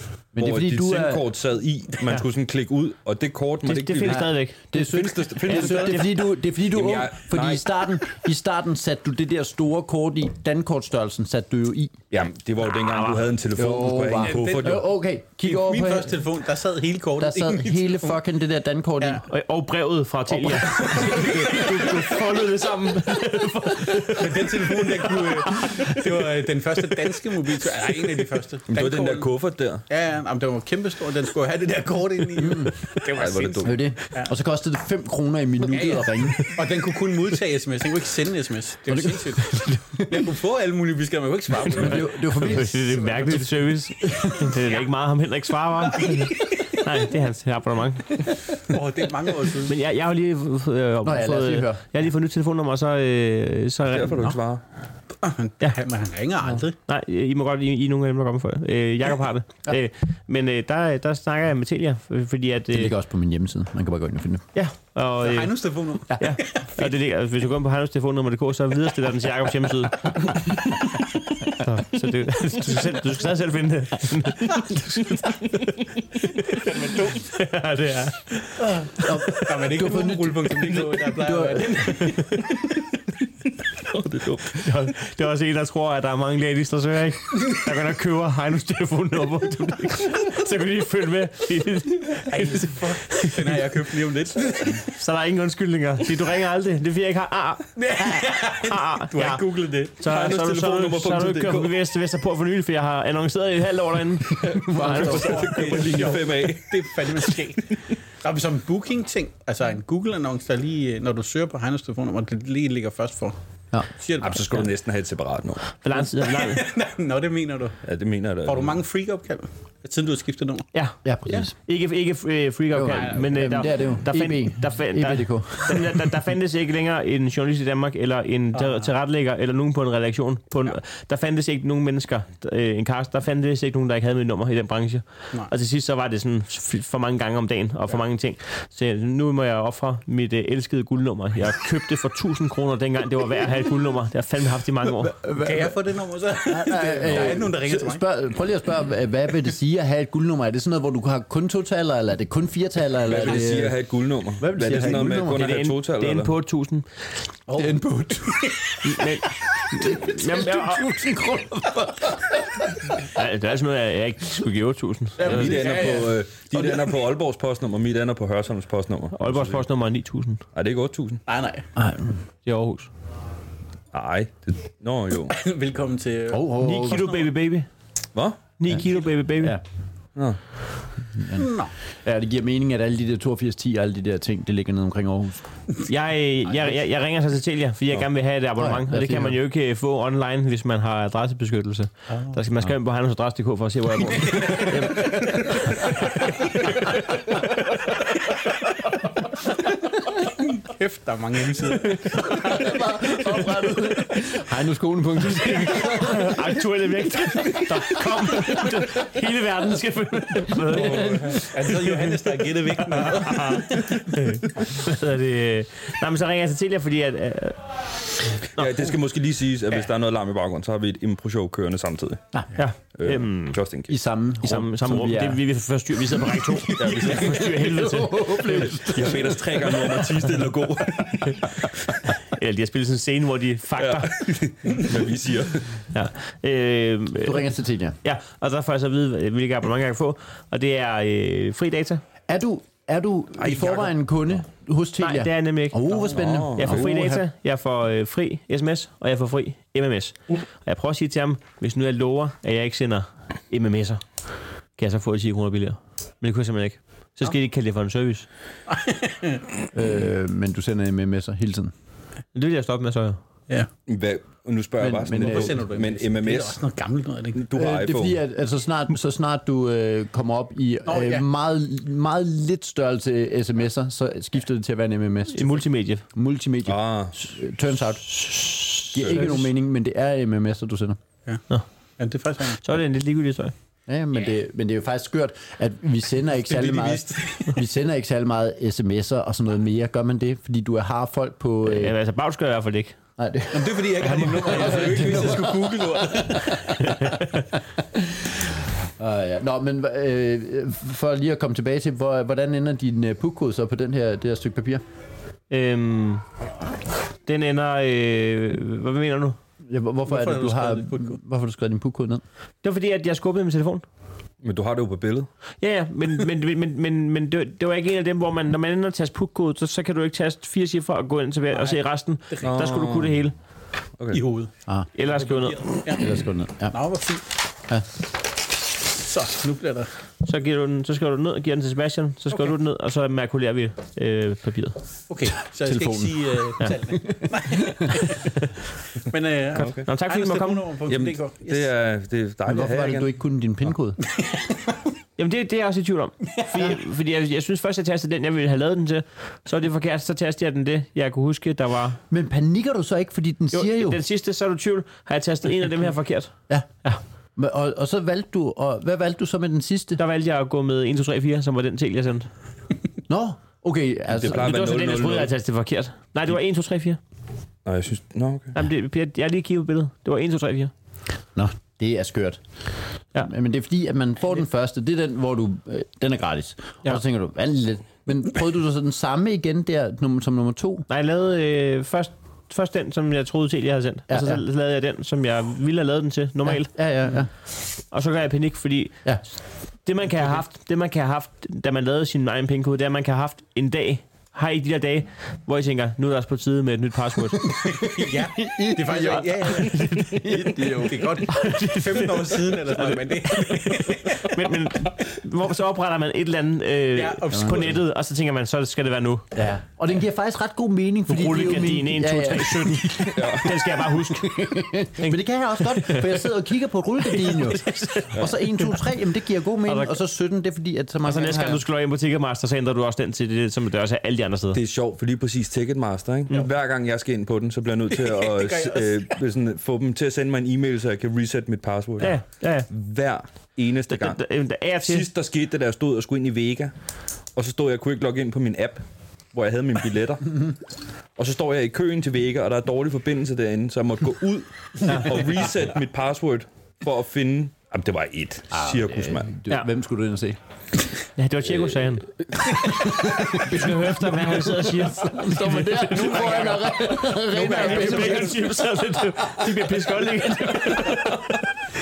det er hvor fordi, dit du er... SIM-kort sad i. Man skulle sådan klikke ud, og det kort måtte Det, ikke det findes blive- stadigvæk. Det er synd. Findes det- Det findes er, det synd. det er stadig? fordi, du, det er, fordi, du er Jamen, ung. jeg- Fordi nej. i starten, i starten satte du det der store kort i. Dankortstørrelsen satte du jo i. Jamen, det var jo dengang, du havde en telefon, du skulle have i en var- kuffert. jo. Jo, okay, kig over Min på første telefon, der sad hele kortet. Der sad inde i hele telefonen. fucking det der dankort i. Ja. Og, og brevet fra Telia. du, du foldede det sammen. Men den telefon, der kunne... øh, Det var øh, den første danske mobiltelefon. Nej, en af de første. Men Det var den der Dankorten. kuffert der. Ja, ja, jamen, den var kæmpestor. Den skulle have det der kort ind i. Det var Mm. Ej, hvor er det sindssygt. dumt. Det er det. Og så kostede det 5 kroner i minuttet at ringe. Og den kunne kun modtage sms. Den kunne ikke sende sms. Det var sindssygt. Den kunne få alle mulige beskeder, men man kunne ikke svare på dem. Men det var- det var for vildt. Det er et mærkeligt service. Det er da ikke meget, ham Henrik svarer om. Nej, det er hans abonnement. Åh, det er mange år siden. Men jeg, jeg har lige øh, Nå, ja, lad os fået, lige øh, høre. jeg har lige fået nyt telefonnummer, og så... Øh, så Derfor du ikke svarer. Ja, men han ringer aldrig. Nej, I må godt, I, I er nogle af dem, der kommer før. Øh, Jakob har det. Ja. Øh, men øh, der, der snakker jeg med Telia, øh, fordi at... Det Øh, ligger også på min hjemmeside. Man kan bare gå ind og finde det. ja, og, øh, Hegnus telefon nu. ja, og det ligger, hvis du går ind på Heinos telefonnummer.dk, så viderestiller den til Jakobs hjemmeside. så, så det, du, skal selv, du skal stadig selv finde det. ja, det er. Der var det ikke Du har fået nogen nyt- rullepunkt, der plejer Du at være har- det. Det er dumt. Det er også en, der tror, at der er mange ladies, der søger, ikke? Der går ind og køber Heinos telefonnummer. Du, så kan du lige følge med. Ej, fuck. ligesom Den har jeg købt lige om lidt. Så der er ingen undskyldninger. Fordi du ringer aldrig. Det er fordi, jeg ikke har... Ah, ah, ah, Du har ikke googlet det. Så, så, så, så, så, så er du ikke kommet vest, vest på for nylig, for jeg har annonceret i et halvt år derinde. Lige fem af. Det er fandme skægt. Der er som en booking-ting, altså en Google-annonce, der lige, øh, når du søger på Hegnus telefonnummer, det lige ligger først for. Nå. Siger du Jamen, så skulle du næsten have et separat nummer. Hvor lang tid? Hvor lang... bare. Nå, det mener du. Ja, det mener jeg da. Får du mange freak-opkald, siden du har skiftet nummer? Ja. Ja, præcis. Ikke, ikke øh, freak Jo, out nej, men øh, jamen, der, det er det jo. E der, fandt, EB. der, fandt, der, EB.dk. der, der, der fandtes ikke længere en journalist i Danmark, eller en ter- tilrettelægger, eller nogen på en redaktion. På en, ja. Der fandtes ikke nogen mennesker, øh, en cast, der fandtes ikke nogen, der ikke havde mit nummer i den branche. Nej. Og til sidst så var det sådan f- for mange gange om dagen, og for mange ting. Så jeg- nu må jeg ofre mit øh, elskede guldnummer. Jeg købte det for 1000 kroner dengang, det var værd at have et guldnummer. Det har jeg fandme haft i mange år. Kan jeg få det nummer så? Der er ikke nogen, der ringer til mig. Øh, Spørg, prøv lige at spørge, hva- hvad vil det sige at have et guldnummer? Er det sådan noget, hvor du har kun totaller, eller er det kun firetaller? Eller Hvad vil det sige at have et guldnummer? Hvad vil det er sige at sådan have noget et med at kun guldnummer? at have det er total? en, det er en på 1000. Det er en bot. Men, jamen, jeg, 1000 kroner. Ej, det er sådan noget, jeg, jeg ikke skulle give 8000. Mit Ja, ender ja. på, øh, dit ender på Aalborgs postnummer, mit ender på Hørsholms postnummer. Aalborgs postnummer er 9000. Nej, det er ikke 8.000. Nej, nej. Det er Aarhus. Nej. Det... Nå jo. Velkommen til... Oh, oh, 9 oh. kilo baby baby. Hvad? 9 kilo baby baby. Ja. Ja. Nå. Ja, det giver mening, at alle de der 8210 og alle de der ting, det ligger nede omkring Aarhus. Jeg, øh, jeg, jeg, jeg ringer så til Telia, fordi jeg gerne vil have et abonnement, Nå, ja, og det kan fint. man jo ikke øh, få online, hvis man har adressebeskyttelse. Der skal man skrive ind på handelsadresse.dk for at se, hvor jeg bor. Kæft, der er mange hjemmesider. Hej nu skolen. Aktuelle vægt. Der kom. Hele verden skal følge med. Er det så Johannes, der har gættet vægten? Hvad hedder det? Nej, men så ringer jeg til Telia, fordi at, øh, Ja, det skal måske lige siges, at hvis der er noget larm i baggrunden, så har vi et impro-show kørende samtidig. ja, Øh, øhm, Just in case. I samme, i samme, samme som rum. Vi Det, er. vi, vi forstyrrer, vi sidder på række 2. Ja, vi sidder og forstyrrer helvede til. Øh, Jeg har Peters tre gange nummer, Tiste eller god, Eller de har spillet sådan en scene, hvor de fakter. hvad vi siger. Ja. Ja. Øh, Du ringer til Telia. ja, og der får jeg så at vide, hvilke abonnementer jeg kan få. Og det er øh, fri data. Er du, er du Ej, i forvejen kunde hos Telia? Nej, det er jeg nemlig ikke. Åh, oh, hvor spændende. Nå. Jeg får fri Åh, data, jeg får øh, fri sms, og jeg får fri MMS. Uh. Og jeg prøver at sige til ham, hvis nu jeg lover, at jeg ikke sender MMS'er, kan jeg så få 10 kroner billigere. Men det kunne jeg simpelthen ikke. Så skal de ikke kalde det for en service. her- Øh, men du sender MMS'er hele tiden. Men det vil jeg stoppe med, så jo. Ja. Hvad? Nu spørger jeg Men- bare sådan men, lidt øh, Hvorfor sender du dumt, Men Det er MMS, også noget gammelt noget, er det ikke? du har Øh, det er iPhone. fordi, at altså, snart, så snart du øh, kommer op i Nå, øh, ja. meget, meget lidt størrelse sms'er, så skifter det til at være en MMS. I multimedie. Multimedia. Ah, Øh, Turns out. Giver ikke nogen mening, men det er MMS'er, du sender. Ja, det er faktisk rigtigt. Så er det en lidt ligegyldig historie. Ja, men, yeah. det, men det er jo faktisk skørt, at vi sender ikke særlig det, de meget, vi sender ikke særlig meget sms'er og sådan noget mere. Gør man det? Fordi du har folk på... Øh, Ja, altså, Bavs gør jeg i hvert fald ikke. nej, det, Jamen, det er fordi, jeg ikke har dit nummer. Jeg havde ikke vidst, at jeg skulle google lort. uh, ja. Nå, men øh, for lige at komme tilbage til, hvor, hvordan ender din øh, pukkode så på den her, det her stykke papir? Øhm, den ender... Øh, hvad mener du? Ja, hvor- hvorfor, hvorfor er Hvorfor det, har du du har, skrevet din putkode? hvorfor har du skrevet din pukkode ned? Det var fordi, at jeg skubbede min telefon. men du har det jo på billedet. Ja, ja, men, men, men, men, men, men det, var- det var ikke en af dem, hvor man, når man ender at taste pukkode, så, så kan du ikke taste fire cifre og gå ind til hver og se resten. Der skulle du kunne det hele. I hovedet. Eller skrive ned. Ja. Eller skrevet ned? Ja. Nå, hvor fint. Ja. Så, nu bliver der... Så, giver du den, så skriver du den ned og giver den til Sebastian. Så skriver okay. du den ned, og så makulerer vi øh, papiret. Okay, så jeg Telefonen. skal ikke sige uh, tallene. Nej. Men uh, okay. Nå, tak fordi du måtte komme. Jamen, det er, det er Men dejligt at hvorfor var have det, du igen. ikke kunne din pindkode? Jamen, det, det er jeg også i tvivl om. Fordi, fordi jeg, jeg synes først, jeg tastede den, jeg ville have lavet den til. Så er det forkert, så tastede jeg den det, jeg kunne huske, der var... Men panikker du så ikke, fordi den jo, siger jo... Den sidste, så er du i tvivl. Har jeg tastet en af dem her forkert? Ja. Ja. Men- Og, og så valgte du... Og, hvad valgte du så med den sidste? Der valgte jeg at gå med 1, 2, 3, 4, som var den til, jeg sendte. Nå, okay. Altså, plejer at være Men det var så den, jeg 000. troede, jeg havde tastet forkert. Nej, det var 1, 2, 3, 4. Nå, jeg synes... Nå, okay. Jamen, det, jeg, jeg har lige kigget på billedet. Det var 1, 2, 3, 4. Nå, det er skørt. Ja. Ja. Men det er fordi, at man får den første, det er den, hvor du, øh, den er gratis. Ja. Ja. Og så tænker du, hvad er det lidt? Men prøvede du så den samme igen der, num- som nummer to? Nej, jeg lavede øh, først, først den, som jeg troede til, jeg havde sendt. Ja, Ja, og så, ja. ja. lavede jeg den, som jeg ville have lavet den til normalt. Ja, ja, ja. Og så gør jeg panik, fordi ja. det man, kan have haft, det, man kan have haft, da man lavede sin egen pengekode, det er, at man kan have haft en dag, Har I ikke de der dage, hvor I tænker, nu er det også på tide med et nyt password? Ja, det er faktisk... Ja, ja, ja. Det er godt 15 år siden, eller sådan noget, men det... men, men hvor, så opretter man et eller andet øh, Ja, ja, obskurt. på nettet, og så tænker man, så skal det være nu. Ja. Og den giver faktisk ret god mening, fordi det er jo Rullegardin min- 1, 2, 3, 17. Den skal jeg bare huske. Men det kan jeg også godt, for jeg sidder og kigger på rullegardinen jo. Og så 1, 2, 3, jamen det giver god mening. Og der- Og så 17, det er fordi, at så mange Og så næste gang, du skal logge ind på Ticketmaster, så ændrer du også den til det, som det også er alle de andre steder. Det er sjovt, for lige præcis Ticketmaster, ikke? Ja. Hver gang jeg skal ind på den, så bliver jeg nødt til at øh, sådan, få dem til at sende mig en e-mail, så jeg kan reset mit password. Ja, ja, ja. Hver eneste Der, gang. der, der, er jeg til. Sidst der skete det, da jeg stod og skulle ind i Vega, og så stod jeg og kunne ikke logge ind på min app, hvor jeg havde mine billetter. og så står jeg i køen til Vega, og der er dårlig forbindelse derinde, så jeg måtte gå ud og reset mit password for at finde... Jamen, det var et cirkus, mand. Du, Ja. Hvem skulle du ind og se? Ja, det var Tjekko, sagde han. Vi skal høre efter, hvad han sidder og siger. Står man der, nu får jeg noget Bacon chips, altså, det- de bliver pisse kolde igen.